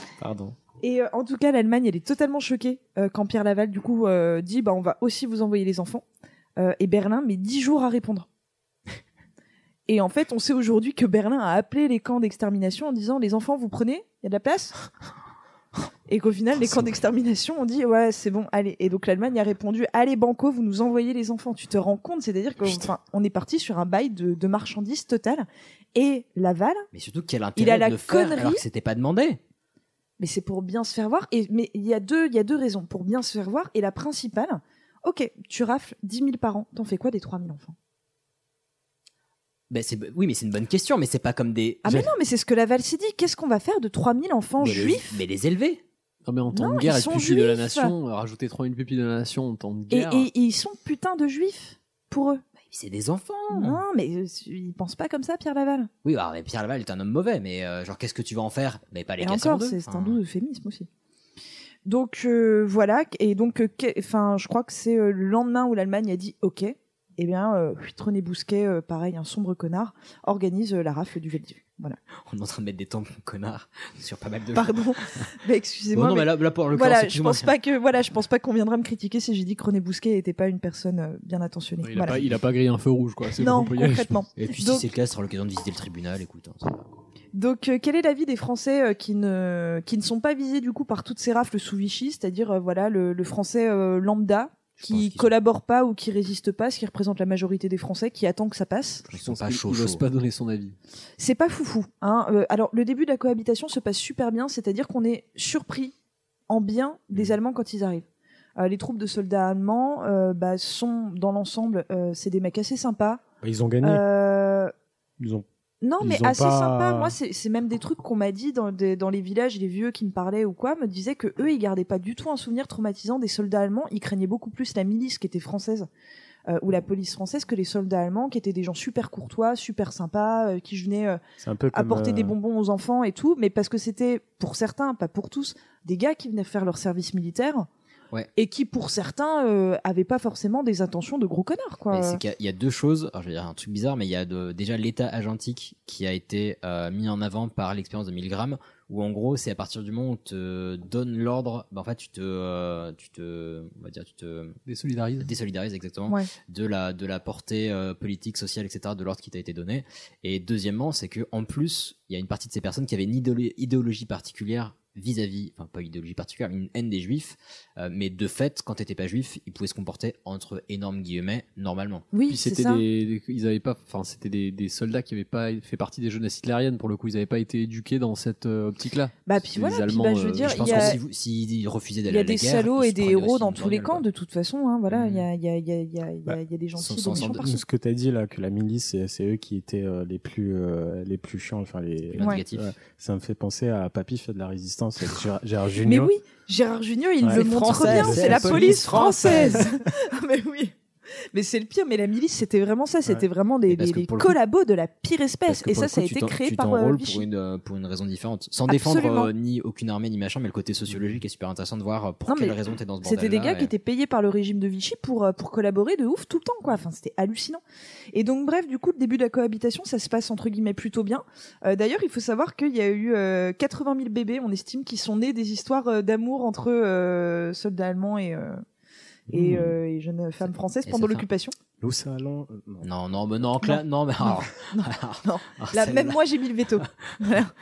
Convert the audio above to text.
Pardon. Et euh, en tout cas, l'Allemagne, elle est totalement choquée euh, quand Pierre Laval, du coup, euh, dit bah, on va aussi vous envoyer les enfants. Euh, et Berlin met 10 jours à répondre. Et en fait, on sait aujourd'hui que Berlin a appelé les camps d'extermination en disant les enfants, vous prenez Il y a de la place Et qu'au final, les camps d'extermination ont dit ouais, c'est bon, allez. Et donc l'Allemagne a répondu allez, Banco, vous nous envoyez les enfants. Tu te rends compte C'est-à-dire qu'on est parti sur un bail de, de marchandises total. Et Laval, ». Mais surtout, quel intérêt a la de le faire alors connerie. que c'était pas demandé mais c'est pour bien se faire voir. Et, mais il y, a deux- il y a deux raisons. Pour bien se faire voir, et la principale, ok, tu rafles 10 000 par an, t'en fais quoi des 3 000 enfants Ben, c'est- Oui, mais c'est une bonne question, mais c'est pas comme des... Ah mais non, mais c'est ce que Laval s'est dit, qu'est-ce qu'on va faire de 3 000 enfants mais les, juifs mais les Ben, élever Non, mais en temps Non, de ils guerre, être sont pupille de la juifs. nation, euh, rajouter trois une pupille de la nation en temps de et, guerre. et- et ils sont putain de juifs pour eux. C'est des enfants Non, mais euh, ils pensent pas comme ça, Pierre Laval. Oui, bah, mais Pierre Laval est un homme mauvais, mais euh, genre, qu'est-ce que tu vas en faire Mais pas les Et casser en encore, deux. Hein. c'est c'est un Enfin, doux euphémisme aussi. Donc euh, voilà, et donc, euh, que- enfin, je crois que c'est euh, le lendemain où l'Allemagne a dit OK, eh bien, euh, René Bousquet, euh, pareil, un sombre connard, organise euh, la rafle du Veldiv. Voilà. On est en train de mettre des tampons connards sur pas mal de Pardon. Mais excusez-moi. Bon, non, mais là- là, pour le voilà, corps, je excuse-moi. pense pas que voilà, je pense pas qu'on viendra me critiquer si j'ai dit que René Bousquet n'était pas une personne euh, bien attentionnée. Il, a Voilà. pas, il a pas grillé un feu rouge, quoi. C'est Non, bon, on peut y aller, je concrètement. pense. Et puis Donc- si c'est le cas, ce sera l'occasion de visiter le tribunal, écoute. hein, ça va. Donc euh, quel est l'avis des Français euh, qui ne qui ne sont pas visés du coup par toutes ces rafles sous Vichy, c'est-à-dire euh, voilà le, le Français euh, lambda qui collabore pas ou qui résiste pas, ce qui représente la majorité des Français qui attend que ça passe. Ils sont pas Il- chauds. Il n'ose chauds. pas donner son avis. c'est pas foufou. Hein. Euh, alors, le début de la cohabitation se passe super bien, c'est-à-dire qu'on est surpris en bien des Mmh. Allemands quand ils arrivent. Euh, les troupes de soldats allemands euh, bah, sont, dans l'ensemble, euh, c'est des mecs assez sympas. Bah, ils ont gagné. Euh, Ils ont. non, Ils mais ont assez pas- sympa. Moi, c'est c'est même des trucs qu'on m'a dit dans, des- dans les villages, les vieux qui me parlaient ou quoi, me disaient que eux, ils gardaient pas du tout un souvenir traumatisant des soldats allemands. Ils craignaient beaucoup plus la milice qui était française euh, ou la police française que les soldats allemands, qui étaient des gens super courtois, super sympas, euh, qui venaient euh, C'est un peu comme, apporter euh, des bonbons aux enfants et tout, mais parce que c'était pour certains, pas pour tous, des gars qui venaient faire leur service militaire. Ouais. Et qui, pour certains, euh, avaient pas forcément des intentions de gros connards, quoi. Mais c'est qu'il y a- il y, a deux choses. Alors, je vais dire un truc bizarre, mais il y a de- déjà l'état agentique qui a été euh, mis en avant par l'expérience de Milgram, où en gros c'est à partir du moment où on te donne l'ordre, bah, en fait tu te, euh, tu te, on va dire tu te désolidarises, désolidarises exactement Ouais. de la de la portée euh, politique, sociale, etc. de l'ordre qui t'a été donné. Et deuxièmement, c'est que en plus il y a une partie de ces personnes qui avaient une idéolo- idéologie particulière vis-à-vis, enfin pas une idéologie particulière, mais une haine des juifs, Euh, mais de fait, quand t'étais pas juif, ils pouvaient se comporter entre énormes guillemets normalement. Oui, Puis c'est c'était ça. des, des- ils avaient pas, enfin c'était des, des soldats qui avaient pas fait partie des jeunesses hitlériennes pour le coup, ils avaient pas été éduqués dans cette euh, optique-là. Bah, puis C'était voilà, des puis, Allemands, bah, je veux euh, dire, je pense il y a- que si vous- s'ils refusaient Il d'aller y à a la des guerre, salauds ils et se des prenaient héros aussi dans une tous les bagnole, camps, quoi. Mmh. Bah, de toute façon. hein, voilà, il y a- il y a il y a- il y a- il y a- il y a des Sans- gentils et sans- des méchants sans- partout. Ce que tu as dit là, que la milice, c'est- c'est eux qui étaient euh, les plus euh, les plus chiants, enfin les. Ouais. Ouais. Ça me fait penser à Papy fait de la résistance avec Gérard, Gérard Jugnot. Mais oui, Gérard Junior, il Ouais. le C'est montre français, bien, c'est c'est la la police police française. Ah, mais oui. Mais c'est le pire, mais la milice, c'était vraiment ça, c'était Ouais. vraiment des, Et parce des- que des pour le coup- collabos de la pire Parce espèce. que Et pour ça, le ça a coup, tu été t'en- créé tu par euh, t'enrôles Vichy. pour une, euh, pour une raison différente. Sans Absolument. défendre euh, ni aucune armée ni machin, mais le côté sociologique est super intéressant de voir euh, pour Non, quelle mais raison t'es dans ce bordel. C'était des gars qui étaient payés par le régime de Vichy pour, euh, pour collaborer de ouf tout le temps, quoi. Enfin, c'était hallucinant. Et donc, bref, du coup, le début de la cohabitation, ça se passe entre guillemets plutôt bien. Euh, D'ailleurs, il faut savoir qu'il y a eu euh, 80 000 bébés, on estime, qui sont nés des histoires euh, d'amour entre euh, soldats allemands et, euh, et, euh, et jeunes femmes françaises Et pendant Mmh. ça fait- l'occupation. Lou Salon. euh, non. Non, non, mais non, cla- non, mais alors, Non, alors, non. alors, Là, celle-là, même moi, j'ai mis le veto. Voilà.